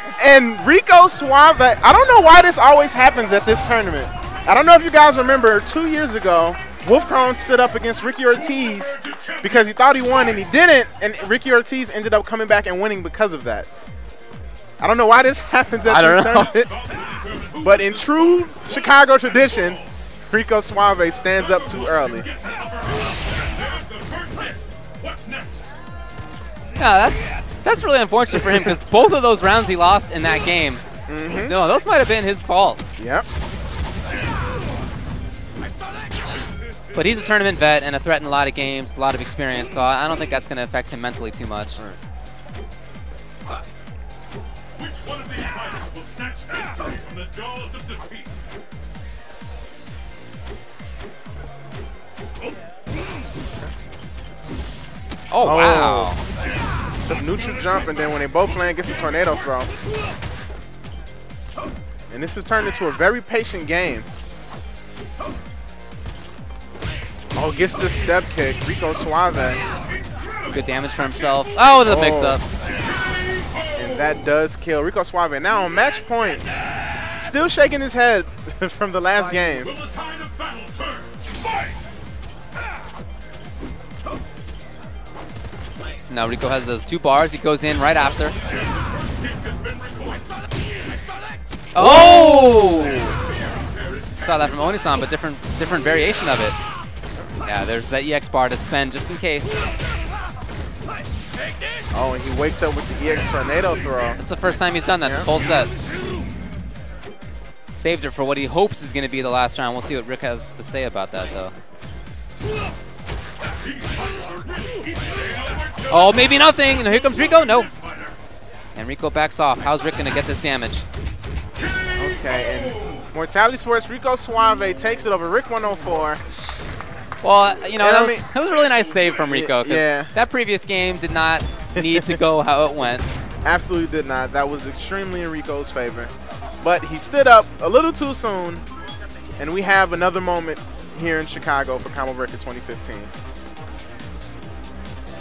And Rico Suave, I don't know why this always happens at this tournament. I don't know if you guys remember two years ago, Wolfkrone stood up against Ricky Ortiz because he thought he won and he didn't, and Ricky Ortiz ended up coming back and winning because of that. I don't know why this happens at I this don't know. tournament, but in true Chicago tradition, Rico Suave stands up too early. There's the first hit. What's next? Yeah, that's that's really unfortunate for him because both of those rounds he lost in that game, mm-hmm. no, those might have been his fault. Yep. But he's a tournament vet and a threat in a lot of games, a lot of experience, so I I don't think that's going to affect him mentally too much. Jaws of defeat? Oh, Oh. wow. Just neutral jump, and then when they both land, gets a tornado throw. And this has turned into a very patient game. Oh, gets the step kick. Rico Suave. Good damage for himself. Oh, the Oh. mix-up. And that does kill Rico Suave. Now on match point, still shaking his head from the last game. Will the tide of battle turn? Fight! Now Rico has those two bars. He goes in right after. Kick has been recorded. Oh! Saw that from Onisan, but different different variation of it. Yeah, there's that EX bar to spend just in case. Oh, and he wakes up with the EX tornado throw. That's the first time he's done that this whole set. Saved it for what he hopes is going to be the last round. We'll see what Rick has to say about that, though. These fighters are ready. It ain't over till Oh, maybe nothing. And here comes Rico. No. And Rico backs off. How's Rick going to get this damage? Okay, and Mortality Sports, Rico Suave takes it over Rick 104. Well, you know, that I was, mean- that was a really nice save from Rico because yeah. that previous game did not need to go how it went. Absolutely did not. That was extremely in Rico's favor. But he stood up a little too soon, and we have another moment here in Chicago for Combo Breaker 2015.